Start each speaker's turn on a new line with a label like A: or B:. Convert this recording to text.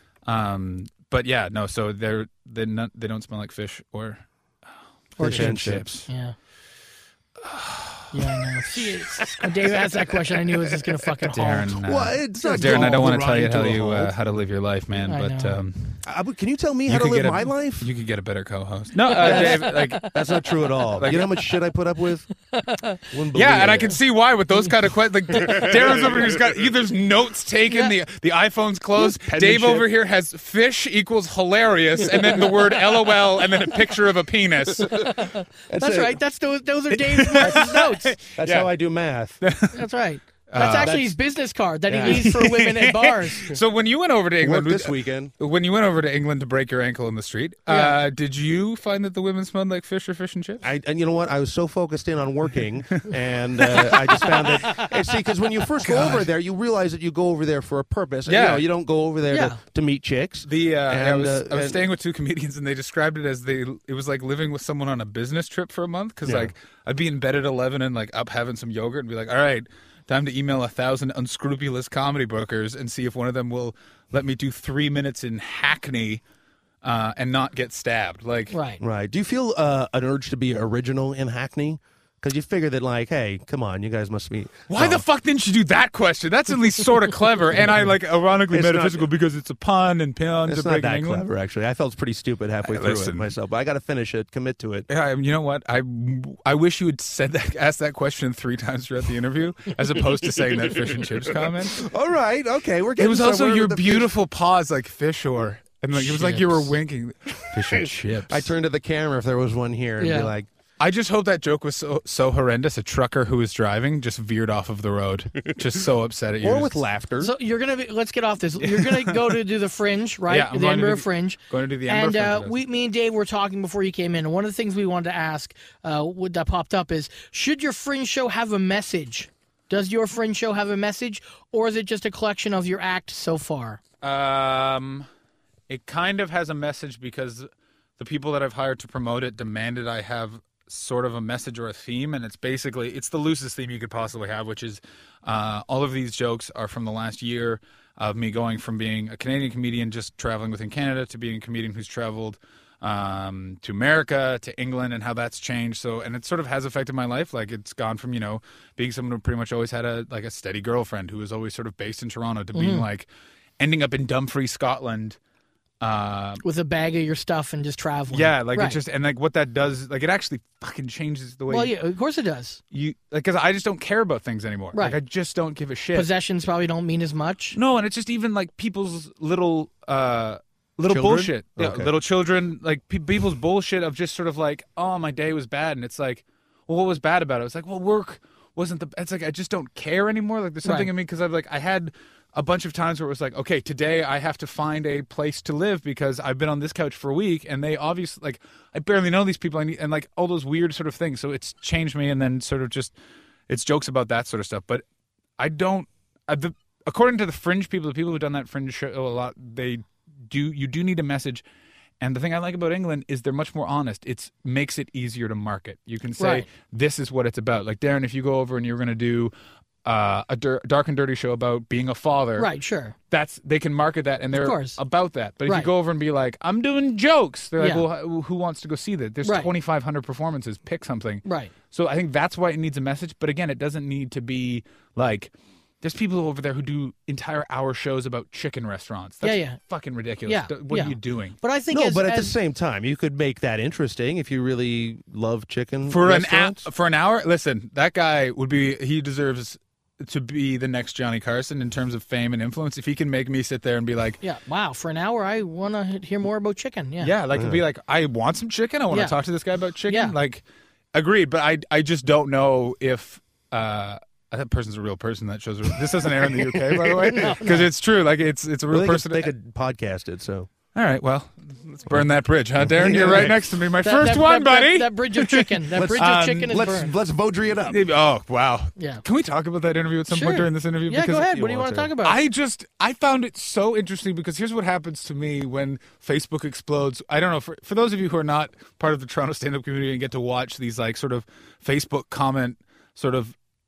A: Um, but yeah, no. So they're they not they don't smell like fish or
B: Or
A: and
C: Yeah. Yeah, I know. When Dave asked that question, I knew it was just gonna fucking
B: Oh,
A: Darren,
C: haunt.
A: uh,
B: Well, it's not
A: Darren, I don't
B: called
A: want
B: the
A: to tell you
B: ride to
A: how
B: a
A: you uh,
B: halt.
A: how to live your life, man.
C: I
A: but
C: know.
A: um,
B: I would- can you tell me
A: you
B: how to
A: could
B: live
A: get a-
B: my life?
A: You could get a better co-host. No, uh, Dave, like
B: That's not true at all. you know how much shit I put up with? Wouldn't believe
A: yeah, and I
B: it.
A: can see why with those kind of questions. Like Darren's over here's got there's notes taken. The the iPhone's closed. Dave
B: Penmanship.
A: over here has fish equals hilarious, and then the word LOL, and then a picture of a penis.
B: That's,
C: That's
B: it.
C: right. That's those those are Dave's Morris's notes.
B: That's
A: Yeah.
B: how I do math.
C: That's right.
B: Uh,
C: That's actually his business card that he leaves for women at bars.
A: So when you went over to
B: Work
A: England
B: this weekend.
A: When you went over to England to break your ankle in the street, uh, did you find that the women smelled like fish or fish and chips?
B: I, and you know what? I was so focused in on working, and uh, I just found that. And see, because when you first go over there, you realize that you go over there for a purpose. And,
A: Yeah.
B: you, know, you don't go over there
C: Yeah.
B: to, to meet chicks.
A: The uh, I
B: And,
A: was,
B: uh,
A: I was
B: and-
A: staying with two comedians and they described it as they it was like living with someone on a business trip for a month because
B: Yeah.
A: like I'd be in bed at eleven and like up having some yogurt and be like all right time to email a thousand unscrupulous comedy bookers and see if one of them will let me do three minutes in Hackney uh, and not get stabbed like
C: Right.
B: right. Do you feel uh, an urge to be original in Hackney? Because you figure that, like, hey, come on, you guys must be.
A: Why the fuck didn't you do that question? That's at least sort of clever, and I like ironically
B: It's not-
A: metaphysical because it's a pun and pun
B: It's
A: to
B: not
A: break
B: that
A: England.
B: clever, actually. I felt pretty stupid halfway
A: Hey,
B: through
A: listen.
B: it myself, but I got to finish it, commit to it.
A: Yeah, I- you know what? I I wish you had said that, asked that question three times throughout the interview, as opposed to saying that fish and chips comment.
B: All right, okay, we're
A: It
B: getting.
A: was also
B: somewhere
A: your
B: with the-
A: beautiful pause, like fish or, and like it was like you were
C: Chips.
A: winking. Fish and chips.
B: I turned to the camera if there was one here and
C: Yeah.
B: be like,
A: I just hope that joke was so so horrendous. A trucker who was driving just veered off of the road, just so upset at you.
B: or with laughter.
C: So you're gonna be, let's get off this. You're gonna go to do the fringe, right?
A: Yeah, I'm
C: the
A: going to
C: Edinburgh
A: do-
C: Fringe.
A: going to do the Edinburgh
C: and,
A: Fringe.
C: uh, we, me and Dave were talking before you came in, and one of the things we wanted to ask uh, what that popped up is: Should your fringe show have a message? Does your fringe show have a message, or is it just a collection of your act so far?
A: Um, it kind of has a message because the people that I've hired to promote it demanded I have sort of a message or a theme, and it's basically it's the loosest theme you could possibly have, which is uh, all of these jokes are from the last year of me going from being a Canadian comedian just traveling within Canada to being a comedian who's traveled um, to America, to England, and how that's changed. So, and it sort of has affected my life. Like, it's gone from you know being someone who pretty much always had a like a steady girlfriend who was always sort of based in Toronto to being like ending up in Dumfries, Scotland. Uh,
C: With a bag of your stuff and just traveling?
A: yeah, like
C: Right.
A: it just and like what that does, like it actually fucking changes the way
C: Well,
A: you,
C: yeah, of course it does.
A: you like because I just don't care about things anymore. Like
C: Right.
A: I just don't give a shit.
C: Possessions probably don't mean as much.
A: No, and it's just even like people's little uh little
B: Children?
A: bullshit. Yeah,
B: Okay.
A: little children, like pe- people's bullshit of just sort of like, "Oh, my day was bad." And it's like, "Well, what was bad about it?" It's like, "Well, work wasn't the it's like I just don't care anymore." Like there's something
C: Right.
A: in me cuz I've like I had a bunch of times where it was like, "Okay, today I have to find a place to live because I've been on this couch for a week and they obviously like I barely know these people I need, and like all those weird sort of things." So it's changed me and then sort of just it's jokes about that sort of stuff, but I don't. Uh, the, according to the fringe people, the people who've done that fringe show a lot, they do. You do need a message. And the thing I like about England is they're much more honest. It makes it easier to market. You can say
C: Right.
A: this is what it's about. Like Darren, if you go over and you're going to do uh, a dir- dark and dirty show about being a father,
C: Right, sure.
A: That's they can market that and they're
C: course.
A: about that. But if you
C: Right.
A: go over and be like, I'm doing jokes, they're
C: Yeah.
A: like, well, wh- who wants to go see that? There's
C: Right.
A: 2,500 performances. Pick something.
C: Right.
A: So I think that's why it needs a message. But again, it doesn't need to be like There's people over there who do entire hour shows about chicken restaurants.
C: Yeah,
A: That's
C: yeah.
A: fucking ridiculous.
C: Yeah,
A: Th- what
C: yeah.
A: are you doing?
C: But I think
B: No,
C: as,
B: but at the
C: as,
B: same time, you could make that interesting if you really love chicken
A: For an hour,
B: restaurants.
A: for an hour, listen, that guy would be he deserves to be the next Johnny Carson in terms of fame and influence if he can make me sit there and be like,
C: yeah, wow. For an hour, I want to hear more about chicken. Yeah,
A: Yeah, like be like, I want some chicken. I want
C: Mm-hmm. Yeah.
A: to talk to this guy about chicken.
C: Yeah.
A: Like, agreed. But I, I just don't know if uh, that person's a real person. That shows this doesn't air in the UK, by the way, because it's true. Like, it's it's a
B: Well,
A: real
B: they,
A: person.
B: could, they could podcast it. So
A: All right, well, let's burn that bridge, huh, Darren? You're right next to me. My
C: That-
A: first
C: that-
A: one,
C: that- that-
A: buddy.
C: That, bridge of chicken. That bridge
A: um,
C: of chicken is
B: let's
C: burned.
B: let's Vaudry it up.
A: oh wow.
C: Yeah.
A: Can we talk about that interview at some
C: Sure.
A: point during this interview?
C: Yeah, go
A: Because-
C: ahead. What do you want to talk about?
A: I just I found it so interesting because here's what happens to me when Facebook explodes. I don't know for for those of you who are not part of the Toronto stand up community and get to watch these like sort of Facebook comment sort of